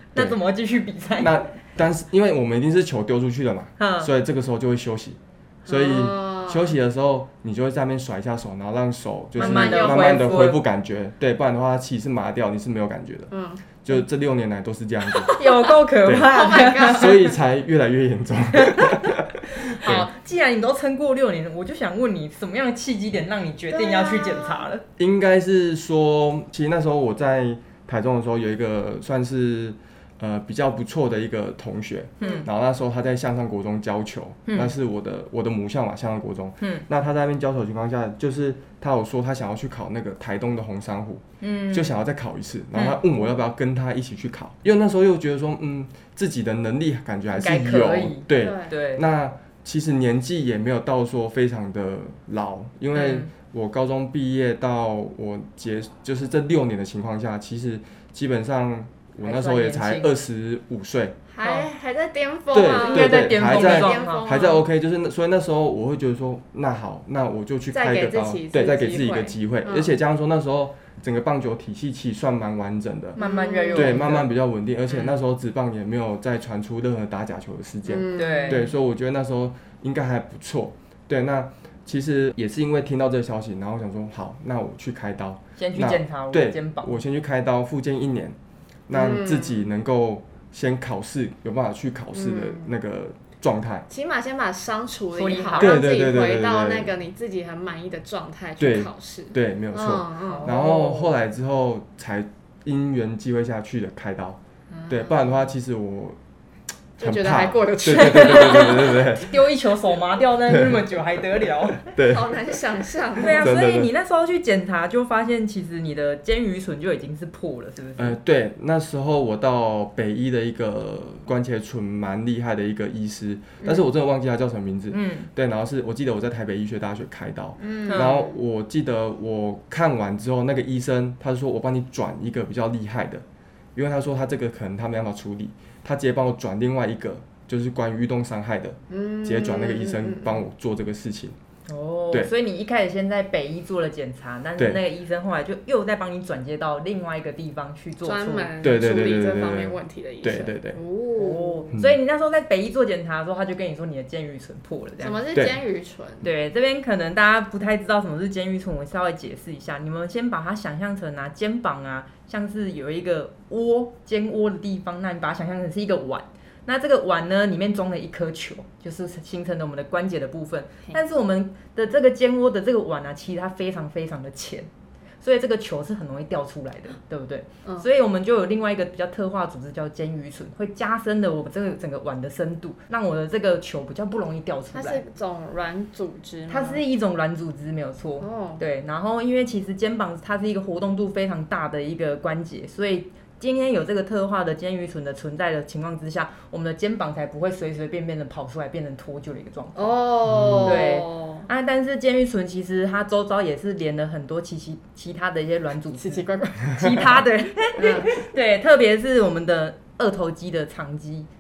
那对怎么继续比赛？那但是因为我们一定是球丢出去了嘛，嗯所以这个时候就会休息，所以。休息的时候，你就会在那边甩一下手，然后让手就是慢慢地慢慢的恢复恢复感觉，对，不然的话它其实是麻掉，你是没有感觉的。嗯就这六年来都是这 样子，有够可怕，Oh 的。 my god，所以才越来越严重。好，既然你都撑过六年，我就想问你，什么样的契机点让你决定要去检查了？应该是说，其实那时候我在台中的时候，有一个算是呃比较不错的一个同学，嗯然后那时候他在向上国中教球，嗯那是我的我的母校嘛，向上国中。嗯那他在那边教球的情况下，就是他有说他想要去考那个台东的红珊瑚，嗯，就想要再考一次，然后他问我要不要跟他一起去考，因为那时候又觉得说，嗯，自己的能力感觉还是应该有可以，对。对，那其实年纪也没有到说非常的老，因为嗯我高中毕业到我结就是这六年的情况下，其实基本上我那时候也才还算二十五岁，还还在巅峰对啊，应该在巅峰的还在状况。还嗯哦在 OK，就是那所以那时候我会觉得说，那好，那我就去开一个再给刀自己一次，对，再给机自己一会个机会，嗯而且加上说那时候整个棒球体系其实算蛮完整的。慢慢越来越对，稳慢定慢比较稳定，而且嗯那时候职棒也没有再传出任何打假球的事件，嗯对对，所以我觉得那时候应该还不错。对，那其实也是因为听到这个消息，然后我想说好，那我去开刀，先去那检查我的对肩膀。我先去开刀复健一年，嗯让自己能够先考试，有办法去考试的嗯那个状态。起码先把伤处理好，处理让好自己对对对对对回到对那个你自己很满意的状态去对考试。对，没有错。嗯然后后来之后才因缘际会下去的开刀，对，不然的话其实我嗯就很觉得怕还过得去对对对对对对对对丢一球手麻掉那那么久还得了？对嗯，好难想象哦。 对啊， 真的所以真的你那时候去检查，就发现其实你的肩盂唇就已经是破了，是不是？呃，对，那时候我到北医的一个关节唇蛮厉害的一个医师，但是我真的忘记他叫什么名字。嗯对，然后是我记得我在台北医学大学开刀，嗯然后我记得我看完之后，那个医生他就说我帮你转一个比较厉害的，因为他说他这个可能他没办法处理，他直接帮我转另外一个，就是关于运动伤害的，嗯直接转那个医嗯生帮我做这个事情。哦，对所以你一开始先在北医做了检查，但是对那个医生后来就又再帮你转接到另外一个地方去做专处理。门对对处对理对这对方对面问题的医对生。对对，哦，，哦所以你那时候在北医做检查的时候，他就跟你说你的肩盂唇破了，这样。什么是对尖盂唇？对，这边可能大家不太知道什么是肩盂唇，我稍微解释一下。你们先把它想象成啊，肩膀啊，像是有一个窝，肩窝的地方，那你把它想象成是一个碗。那这个碗呢，里面装了一颗球，就是形成了我们的关节的部分嘿。但是我们的这个肩窝的这个碗啊，其实它非常非常的浅，所以这个球是很容易掉出来的，对不对？嗯所以我们就有另外一个比较特化组织叫尖鱼醇，会加深了我们这个整个碗的深度，让我的这个球比较不容易掉出它来是。种软组织吗，它是一种软组织，没有错。哦，对，然后因为其实肩膀它是一个活动度非常大的一个关节，所以今天有这个特化的肩盂唇的存在的情况之下，我们的肩膀才不会随随便便的跑出来变成脱臼的一个状况。哦，对啊，但是肩盂唇其实它周遭也是连了很多其其其他的一些软组织，奇奇怪怪，其他的嗯对，特别是我们的二头肌的长肌，